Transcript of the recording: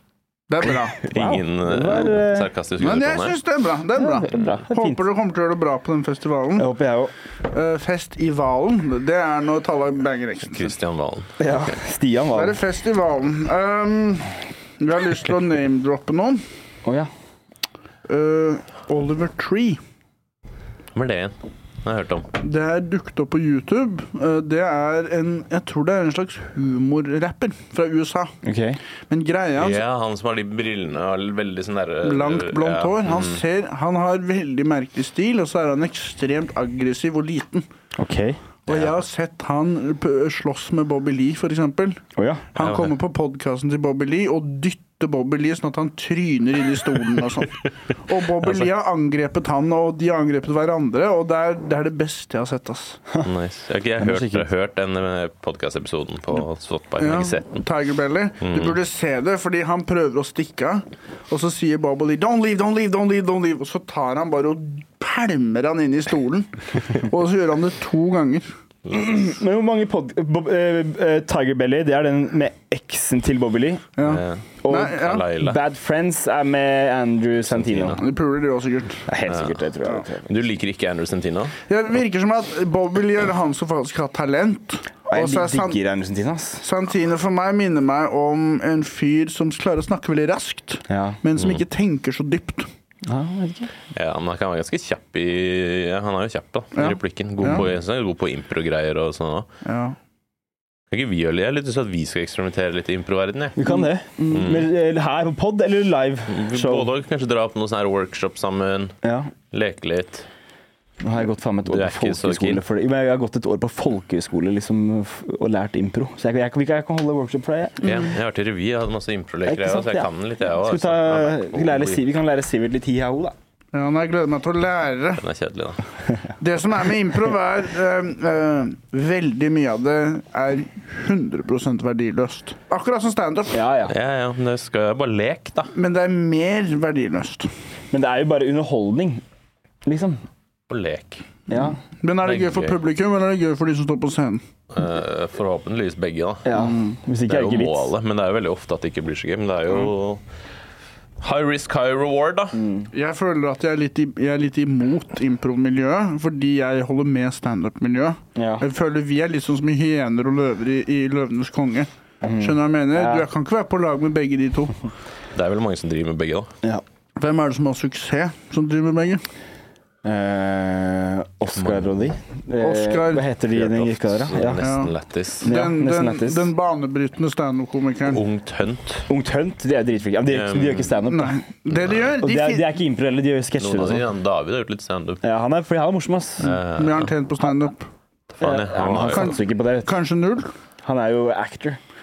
Det er bra. Wow. Ingen Det eh, var, eh, sarkastisk Men jeg undertone. syns det er bra. Det er Det er bra. bra. Det er fint. Håper du kommer til å gjøre det bra på den festivalen. Jeg håper jeg òg. Eh, fest i Valen. Det er når Tallak banger eksen. sin. Kristian Valen. Ja. Stian Da var er det fest i Valen. Um, vi har lyst til å name-droppe noen. Å ja. Eh, Oliver Tree. Hvem er det igjen? Det har jeg hørt om. Det er dukket opp på YouTube. Eh, det er en Jeg tror det er en slags humorrapper fra USA. OK. Men greia hans Ja, han som har de brillene og veldig sånn derre Langt, blondt ja. Mm. hår. Han, ser, han har veldig merkelig stil, og så er han ekstremt aggressiv og liten. Ok. Og jeg har sett han p- slåss med Bobby Lee, for eksempel. Å ja. Han kommer på podkasten til Bobby Lee og dytter Bobby Lee sånn at han tryner inn i stolen og sånn. Og Bobby Altså. Lee har angrepet han, og de har angrepet hverandre, og det er det, er det beste jeg har sett, ass. Nice. Jeg har ikke jeg må hørt, sjekke ut. hørt den podkastepisoden på Spotify. men Jeg har ikke sett den. Tiger Belly. Du burde se det, fordi han prøver å stikke av. Og så sier Bobby Lee 'don't leave, don't leave, don't leave', don't leave. og så tar han bare og pælmer han inn i stolen. og så gjør han det to ganger. Men hvor mange pod... Bob, eh, eh, Tiger Belly, det er den med eksen til Bobby Lee. Ja. Eh, Og Nei, ja. Laila. Bad Friends er med Andrew Santino. De puler, de òg, sikkert. Det er helt sikkert det, tror jeg. tror jeg. Du liker ikke Andrew Santino? Ja, Det virker som at Bobby Lee er han som faktisk har talent. Jeg Og så er San digger Andrew Santino, ass. Santino for meg minner meg om en fyr som klarer å snakke veldig raskt, Ja. men som ikke tenker så dypt. Ja, jeg vet ikke. Ja, men han kan være ganske kjapp i ja, Han er jo kjapp, da. I Ja. replikken. God Ja. på, så er han god på impro-greier og sånn òg. Ja. Kan ikke vi gjøre det? Jeg har litt lyst til at vi skal eksperimentere litt i improverdenen, jeg. Vi kan det. Men, eh, her på pod eller Vi live show? Både og kanskje dra på noen sånne her workshop sammen. Ja. Leke litt. Nå har jeg gått faen meg et Du år er på ikke så keen. folkehøyskole for det. Men jeg har gått et år på folkehøyskole liksom, f- og lært impro. Så jeg, jeg, jeg, kan holde workshop for deg. jeg. Mm. Ja, jeg har vært i revy, jeg hadde masse impro-leker, Ikke jeg sant, også, altså. så altså, jeg ja. kan den litt, jeg Skal òg. vi, ta, eh, vi, lære, Siv- vi kan lære Sivert litt hiao, da. Ja, nei, jeg gleder meg til å lære. Den er kjedelig, da. Det som er med improv, er eh, eh, Veldig mye av det er 100 verdiløst. Akkurat som standup, Ja, ja. Ja ja, men det skal jeg bare leke, da. men det er mer verdiløst. Men det er jo bare underholdning, liksom. Og lek. Ja. Men er det gøy for Det er gøy. publikum, eller er det gøy for de som står på scenen? Eh, forhåpentligvis begge, da. ja. Mm. Hvis Det ikke er er det jo ikke vits. målet, men det er jo veldig ofte at det ikke blir så gøy. Men det er jo High risk, high reward, da. Mm. Jeg føler at jeg er litt, i, jeg er litt imot improv-miljøet, fordi jeg holder med standup-miljøet. Ja. Jeg føler vi er litt sånn som hyener og løver i, i 'Løvenes konge'. Skjønner du hva jeg mener? Mhm. Ja. Du, jeg kan ikke være på lag med begge de to. Det er vel mange som driver med begge, da. Ja. Hvem er det som har suksess, som driver med begge? Eh, Oscar og de. Eh, Oscar. Hva heter de i den gikka der, da? Ja. Nesten Ja. lættis. Ja, Den, nesten den, lættis. den banebrytende standup-komikeren. Ungt hønt. Ungt Hunt, de er dritflinke. Ja, men de, Um, gjør ikke- de gjør ikke standup. da. Nei. Det de gjør, Og de de er, de fin- er ikke impro heller, de gjør sketsjer Noen og av de, sånn. ja, David har gjort litt standup. Eh, Ja, Mm, han er, fordi han er morsom, ass. vi har tjent på standup. Faen, Eh, jeg. Han han har jo satser ikke på det. vet du. Kanskje null. Han er jo actor.